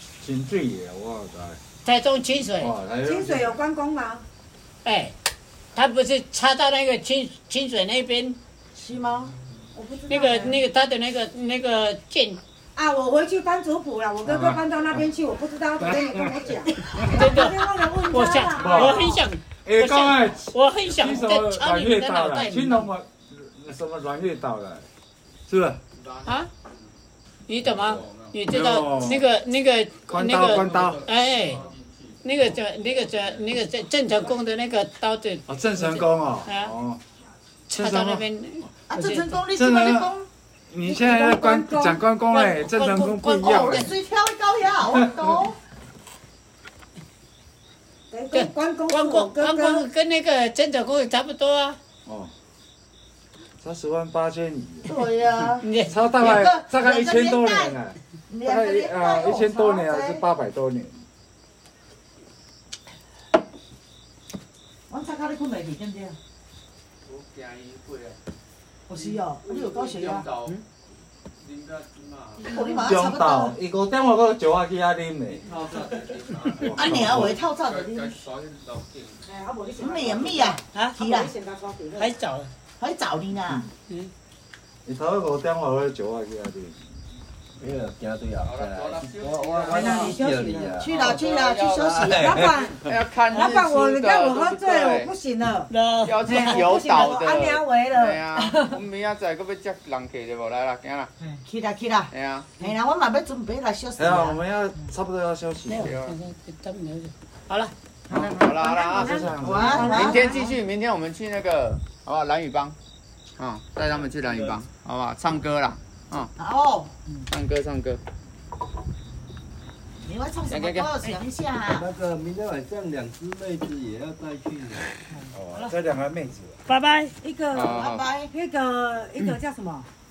真水的，我来，台中清水，哇，来清水有关公吗？哎，他不是插到那个清清水那边是吗？我不知道。那个那个他的那个那个剑，啊，我回去翻族谱了，我哥哥搬到那边去，我不知道，昨天你跟我讲，真昨的，天忘了问我他想了。我很想哎，刚才我很想新手再插软你们月的岛脑了，袋新里手软什么软月岛了，是不是？啊！你懂吗？你知道那个那个关那刀关个刀哎，那个叫那个叫那个郑郑成功的那个刀子哦，郑成功哦，啊哦，插郑到成那功，边，啊，我郑觉成得功，你怎么你讲？你现在在关讲关公哎，关郑成功 不一样哦，哎也，水跳高呀，我懂。关公，关关公，公哥关哥公，跟那个郑成功也差不多啊。哦，他十万八千里，对呀，你他大概大概一千多年了，大两个概礼啊拜一千多年还是哦八百多年，我查到你困袂去，对不对？我惊伊过来，不是哦，你有高血压中，昼啉到即嘛，哦，你马上差中不岛多。伊五点外个石啊去遐啉嘞，透早就啉嘛。啊，你啊，我透早就你该耍去楼顶，哎，啊，无你什么也没啊，啊，去啊，先甲我比还早，还早你呢。伊头五点外个石啊去遐啉，没有，行对啊，我在那里休息了，去哦了去了去休息。老板，要看老板，我你看我喝醉了，我不行了，要嘿听我有不行了，道我的。安娘维对了。啊，我明仔载搁要接人客就无来啦，行啦。去啦去啦，哎呀，嘿啦，我嘛要准备来休息哎呀，我啊。们要差不多要休息。对啊好了，好啦好啦啊，就这样子。明天继续，明天我们去那个好不好？蓝雨帮，啊，带他们去蓝雨帮，好不好？唱歌啦，啊，哦，唱歌唱歌。你要唱什么歌？想一下啊。那个明天晚上两只妹子也要带去呢。哦，这两个妹子，拜拜，一个好好拜拜，那个一个叫什么？